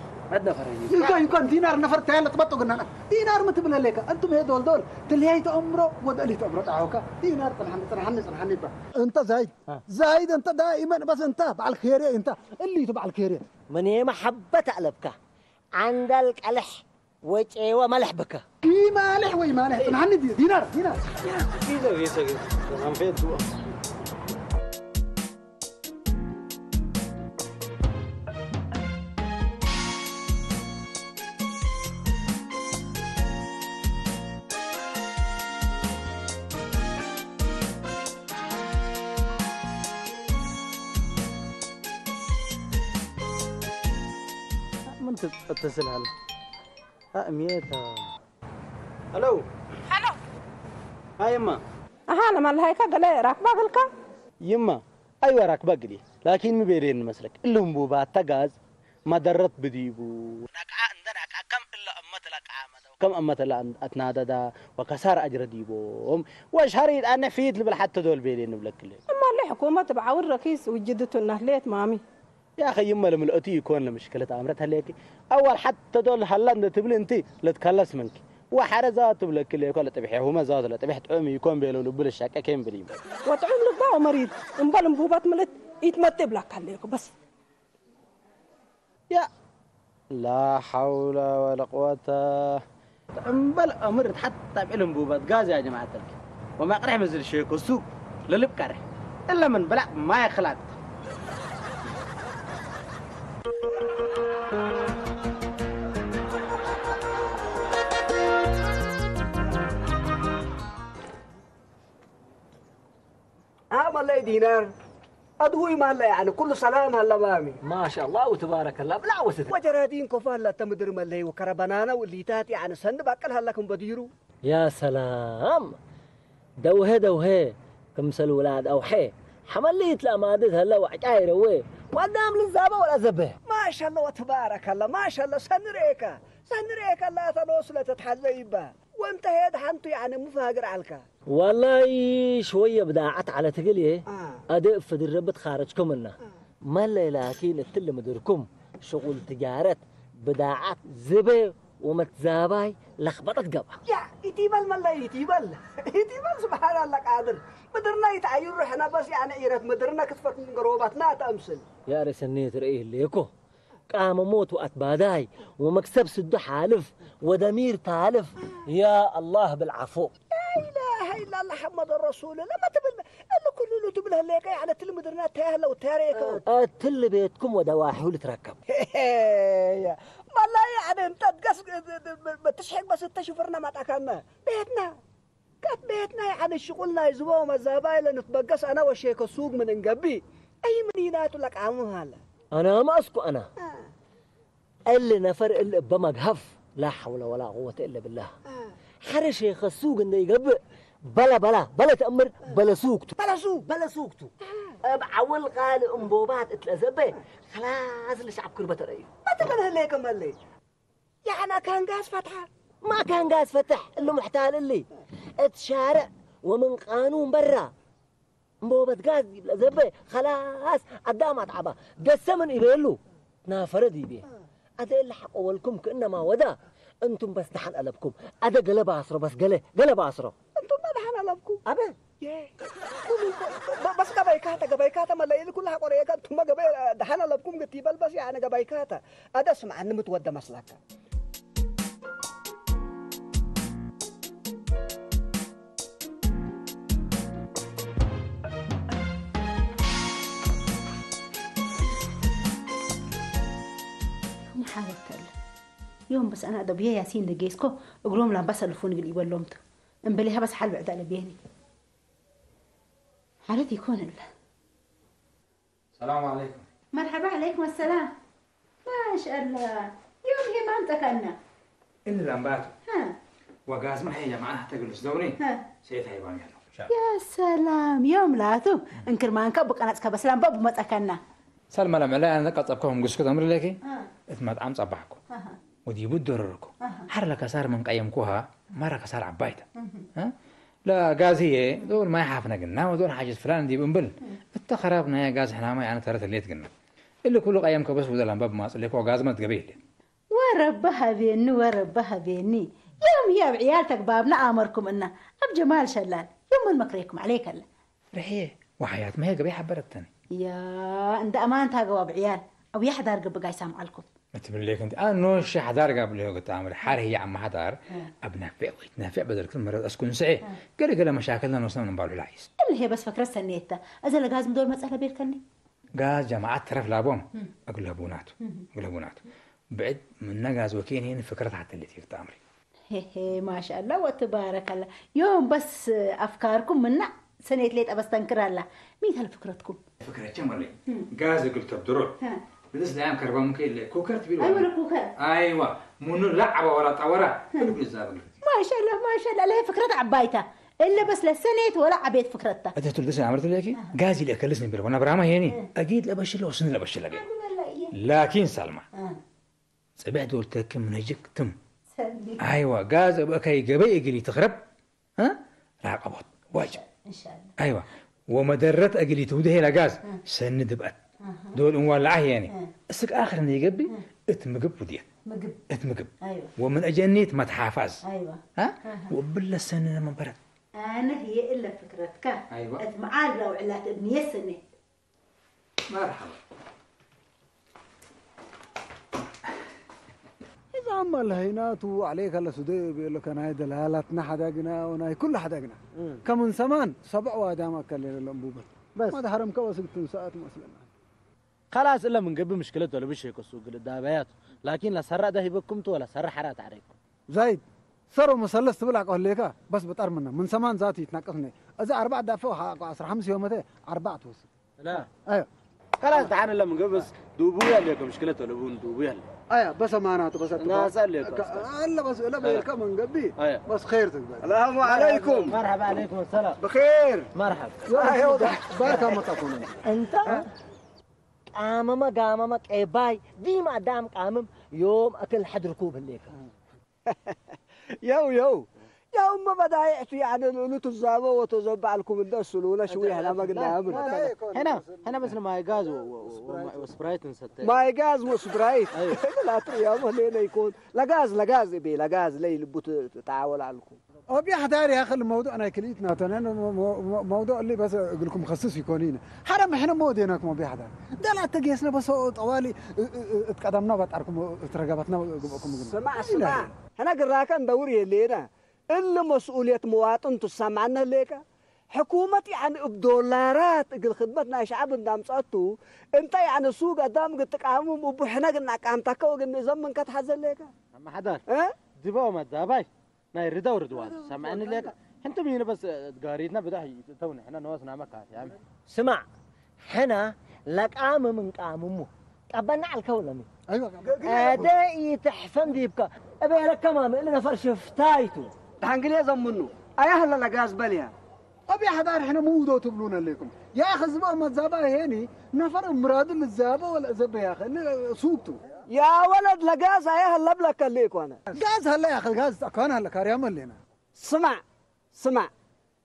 مد نفرين يمكن يمكن دينار نفر تهلا تبطوا قلنا. دينار ما تبلا لك أنتم هي دول دول. تلهي تأمره ودلي تأمره تعوكا دينار طرحني طرحني طرحني بقى. أنت زايد. زايد أنت دائما. بس أنت بعد الخير أنت. اللي تبع الخير من محبة ألبك عندك ألح. وجه ملح بك في مالح وي مالح دي- دينار دينار. دوا من تتصل هلا ها ميتا ألو ألو هاي يما ها لما الهيكا قال راكبه قلك يما أيوه راكبه قلي لكن مبيرين مسلك اللهم بوبات تغاز مدرت بديبو نقع عندنا كم الا امت لقع كم امت لا اتناددا وكسار اجر ديبوم واش هريد أنا فيد لبل حتى دول بيرين بلك لي اما اللي حكومه بعور رخيص وجدته النهليت مامي يا أخي يما لما الاتي يكون لمشكله أمرتها ليك أول حتى دول هلا انت تبلي أنت لتكلس منك. وحرزات بلك لي كل تبحي هما زاد لا تبحت عمي يكون بيلو لبل الشاكه كين بليم. وتعم لك بقى مريض. انبال انبوبات ملت يتمتب لك عليك بس. يا لا حول ولا قوة. بل أمرت حتى بعلم بوبات غاز يا جماعة وما قرح مزل شيك السوق للب كره إلا من بلع ما يخلق لي دينار. أدوي ما هلا يعني كل سلام هلا مامي ما شاء الله وتبارك الله. بلا وسط وجرادين كفال لا تمدر ملي وكربنانا واللي تاتي يعني سند باكل هلا كم بديرو. يا سلام. دوهه دوهه كمسل ولاد أو حي حمليت الأمادة هلا وعجاير وي. وقدام للزابة ولا زبه ما شاء الله وتبارك الله ما شاء الله. سنريكا سنري كلا تلوس لا تتحزي با وانت هيد حنتو يعني مفاجر عليك. والله شوية بداعت على تقلي. آه. أدق في الربط خارجكم لنا ما لكن التل مدركم. شغل تجارة بداعات زبي ومتزاباي لخبطت قبع. يا يتيبل ملا يتيبل. يتيبل سبحان الله قادر. مدرنا يتعير إحنا بس يعني عيرت مدرنا كتفت من قروباتنا تمثل يا رسنيت رئيه ليكو. قام موت وأتباداي ومكسب سد حالف. ودمير تالف. يا الله بالعفو. إلا الله محمد رسول الله ما تبل الا كل اللي تبله ليك يعني تل مدرنا تهلا وتاريك. التل بيتكم ودواحي تركب. والله يعني انت تقص بتشحق بس انت شوفرنا ما تأكلنا. بيتنا. كانت بيتنا يعني شغلنا يزبو ما الزبايل نتبقص أنا والشيخ السوق من انقبي. أي منينات لك عمو هلا؟ أنا ما أسكو أنا. اللي نفر اللي بمقهف لا حول ولا قوة إلا بالله. حر شيخ السوق إنه يقبل بلا بلا بلا تأمر بلا سوقته بلا سوق بلا سوقته بعول قال أنبوبات اتلزبه خلاص الشعب كربة رأيه ما تبله ليك ملي يعني كان قاس فتحه ما كان قاس فتح اللي محتال اللي. اتشارع ومن قانون برا. مبوبة قاس زبي خلاص قدام أتعبا قسمن إبيلو نافرد يبيه أدا اللي حق أولكم كإنما ودا. أنتم بس نحن قلبكم. أدا قلب عصره بس قلب قلب عصره. أبا. ياه. بس قبايكاتا قبايكاتا ما الليل كلها قرية ثم قباي دحنا لبكم قتيبل بس يعني قبايكاتا هذا اسمع انه متودى مسلك حاولت يوم بس أنا أدبيا ياسين دقيسكو أقولهم لهم بس ألفون قل يقول لهم انبليها بس حال بعد على بيني حالتي يكون الله السلام عليكم. مرحبا عليكم السلام. ما شاء الله. يوم هي ما أنت كنا إلا الأنبات ها. وقاز ما هي جماعة؟ تقول سدوني ها. سيد هيبان يلا يا سلام. يوم لاتو انكر ما انكبك أنا أتكبس لام باب ما تكنا سلمى لما لا أنا قطبكم قسكت أمر لكي ها. إثمات عم صباحكم. ودي بدرركم حر لك صار من قيمكوها مرة صار عبايته ها؟ لا غاز هي دول ما يحافنا قلنا ودول حاجة فلان دي بنبل. انت خرابنا يا غاز إحنا ما يعني ترى اللي قلنا. اللي كله قيمك بس وده الانباب ما اللي هو غاز ما تقبيل. وربها بيني وربها بيني. يوم يا بعيالتك بابنا آمركم إنه أب جمال شلال يوم المكريكم عليك الله. رحية وحياة ما هي قبي حبرتني يا عند أمانتها قواب عيال أو يحضر قبل قاي سامعلكم ليك أنت. أنا نوش حدار قبل هو قلت عمري. حار هي عم حدار ابنافع ويتنافع بدل كل مرة أسكن سعي. قال قال مشاكلنا نوصلنا من بعض العيس. اللي هي بس فكرة سنيتها؟ أزل لازم دول مسألة بيركني قال جماعة ترف لابوم. أقول له أبوناتو. أقول له أبوناتو. بعد من نقاز وكين هنا فكرة حتى اللي تيجي عمري هي هي ما شاء الله وتبارك الله. يوم بس أفكاركم منا سنة ليت أبس تنكرها الله. مين هالفكرتكم؟ فكرة كم ولا قاز قلت بدرو لا يمكن ربما ممكن اللي كوكرت بيلو أيوة الكوكر أيوه. منو؟ لعبه ولا طورة ما شاء الله ما شاء الله. لا هي فكرة عبايتها. إلا بس لسنة ولا عبيت فكرتها. أنت تلبسني عمرت لك قازي اللي أكلسني بيلو وأنا براما هيني. أكيد لا بشر له وسن لا بشر لك لكن سلمى. آه. سبعت قلت لك من هجك تم. أيوه قاز ابقى كي قبي اقلي تخرب ها؟ راقبت. واجب. إن شاء الله. أيوه. ومدرت أقلي تودي إلى قاز سند بقت دول مولعه يعني. اسك آخر انه يقبي اتمقب وديت. مقب. اتمقب أيوة. ومن اجنيت ما تحافظ. أيوة. ها؟ وبلا السنة لما برد. أنا هي إلا فكرتك. أيوة. معال لو علات ابني السنة مرحبا. إذا عم الهينات وعليك الله سدي بيقول لك أنا هاي دلالتنا حداقنا وناي كل حداقنا. كمن زمان سبع وادام أكلنا الأنبوبة بس. ما ده حرم كواسك تنساءات مثلا خلاص إلا من قبل مشكلته ولا بشيك السوق الدابيات لكن لا سرع ده يبكمت ولا سرع حرات عليكم. زايد صاروا مثلث تبلع قهليكا بس بطر منا من زمان ذاتي يتناقصني إذا أربعة دافعوا حق عصر خمس يوم أربعة توصل. لا. أيوة. خلاص تعال إلا من قبل دوبويا لكم مشكلته ولا بون دوبويا أيوة بس أمانات بس ناس اللي إلا بس إلا بيلك من قبي أيوة. بس خير تقبل. السلام عليكم. مرحبا عليكم السلام. بخير. مرحبا. بارك ما تكونوا أنت؟ قامما قامما قيباي ديما دام قامم يوم أكل حد ركوب هليك يو يو يا أم بدايعت يعني لولو تزابا وتزبع لكم الدسلونا شوي إحنا ما قلنا أمر. هنا هنا بس ماي غاز وسبرايت نسيت. ماي غاز وسبرايت لا تريام هنا يكون. لا غاز لا غاز بي لا غاز لي لبو تتعاول عليكم وبي حداري يا أخي الموضوع. أنا كليتنا أنا مو- مو- موضوع اللي بس أقول لكم مخصص يكون هنا حرام إحنا مو دينك مو بيحدار ده لا تقيسنا بس طوالي اتقدمنا بطاركم ترقبتنا سمع سمع. هنا قراك ندوري لينا. إلا مسؤولية مواطن تسمعنا ليك. حكومة يعني بدولارات. قل خدمتنا شعب دامصاتو أنت يعني سوق قدام قد تقامم وبحنا قلنا قامتك وقلنا زمن كتحزن ليك. أما حدار ها دبا ما داباي. ناي ردا وردواد سامعني لك انت مين بس قاريتنا بدا تونا إحنا نوسنا مكا يا عم سمع. حنا لقام من قاممو قبلنا على الكولمي أيوه. أدائي تحفن ديبكا أبي لك كمان. اللي نفر شفتايتو. تحنقلي زمنو أيها لا غاز باليا أبي حدار إحنا مو دو تبلون لكم يا أخي زبا ما زابا هيني. نفر مراد الزابا ولا زبا يا أخي. سوقتو. يا ولد لا غاز أيها لبلك ليك وأنا. غاز هلا يا أخي غاز كان هلا كاريا ملينا سمع سمع.